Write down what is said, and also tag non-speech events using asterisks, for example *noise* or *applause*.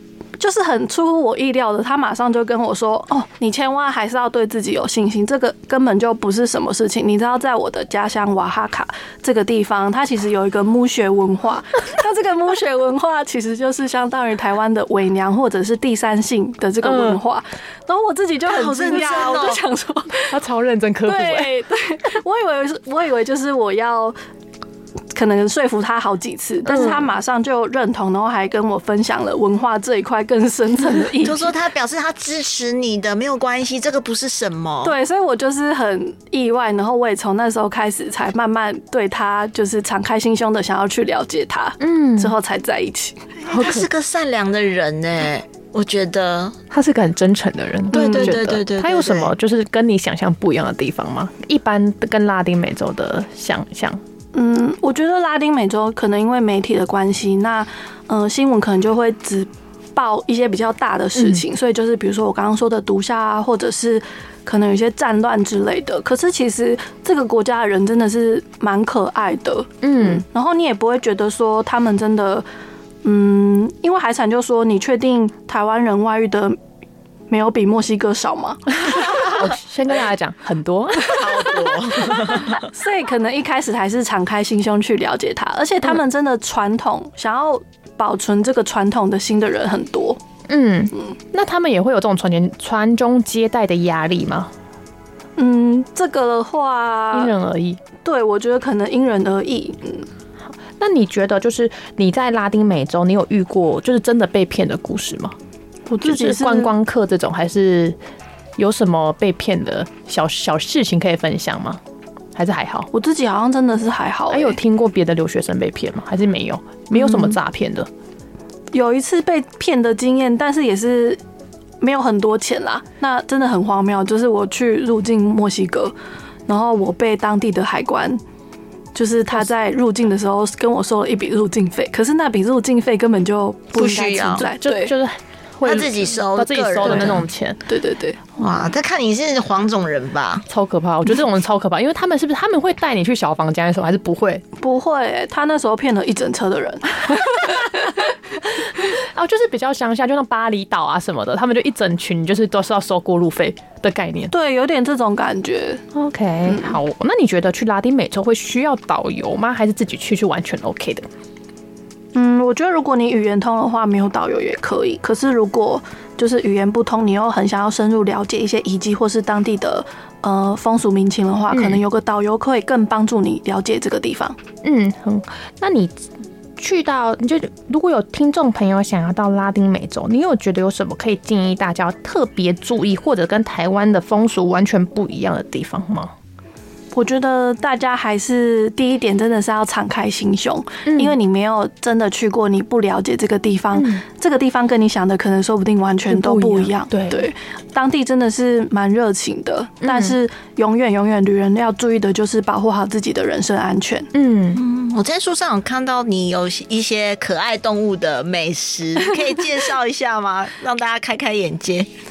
就是很出乎我意料的，他马上就跟我说：“哦，你千万还是要对自己有信心，这个根本就不是什么事情。你知道，在我的家乡瓦哈卡这个地方，它其实有一个木学文化， *laughs* 它这个木学文化其实就是相当于台湾的伪娘或者是第三性的这个文化。然后我自己就嗯他好很认惊真讶，我哦就想说，他超认真科普、欸， *laughs* 对对，我以为是，我以为就是我要。可能说服他好几次，但是他马上就认同，然后还跟我分享了文化这一块更深层的意 *laughs* 义。就说他表示他支持你的，没有关系，这个不是什么。，对，所以我就是很意外，然后我也从那时候开始才慢慢对他就是敞开心胸的想要去了解他，嗯之后才在一起。他是个善良的人呢、我觉得。他是个很真诚的人。嗯对对觉得对对对，他有什么就是跟你想象不一样的地方吗？一般跟拉丁美洲的想 *laughs* 象，嗯，我觉得拉丁美洲可能因为媒体的关系，那嗯、呃新闻可能就会只报一些比较大的事情，所以就是比如说我刚刚说的毒枭啊，或者是可能有一些战乱之类的。可是其实这个国家的人真的是蛮可爱的，嗯，然后你也不会觉得说他们真的，嗯，因为海产就说你确定台湾人外遇的没有比墨西哥少吗？我哦先跟大家讲，很多所以可能一开始还是敞开心胸去了解他，而且他们真的传统想要保存这个传统的心的人很多。嗯，那他们也会有这种传前传宗接代的压力吗？嗯，这个的话因，人而异。对我觉得可能因人而异。嗯，那你觉得就是你在拉丁美洲，你有遇过就是真的被骗的故事吗？我自己就是观光客这种，还是有什么被骗的小小事情可以分享吗？还是还好？我自己好像真的是还好、还欸。哎有听过别的留学生被骗吗？还是没有？没有什么诈骗的。有一次被骗的经验，但是也是没有很多钱啦。那真的很荒谬，就是我去入境墨西哥，然后我被当地的海关，就是他在入境的时候跟我收了一笔入境费，可是那笔入境费根本就不应该不需要存在，就对就是会嗯他自己收他自己收个的那人种钱，对对对，哇，他看你是黄种人吧？超可怕。我觉得这种人超可怕，因为他们是不是他们会带你去小房间的时候，还是不会？不会欸、他那时候骗了一整车的人，哦，就是比较乡下，就像巴厘岛啊什么的，他们就一整群就是都是要收过路费的概念。对，有点这种感觉。 OK，、好，那你觉得去拉丁美洲会需要导游吗？还是自己去是完全 OK 的？嗯，我觉得如果你语言通的话，没有导游也可以。可是如果就是语言不通，你又很想要深入了解一些遗迹或是当地的呃风俗民情的话，可能有个导游可以更帮助你了解这个地方。嗯，很。那你去到，你就如果有听众朋友想要到拉丁美洲，你有觉得有什么可以建议大家特别注意，或者跟台湾的风俗完全不一样的地方吗？我觉得大家还是第一点，真的是要敞开心胸，因为你没有真的去过，你不了解这个地方，这个地方跟你想的可能说不定完全都嗯不一样。不一样对当地真的是蛮热情的，但是永远永远，旅人要注意的就是保护好自己的人身安全。嗯，我在书上有看到你有一些可爱动物的美食，可以介绍一下吗？ *laughs* 让大家开开眼界。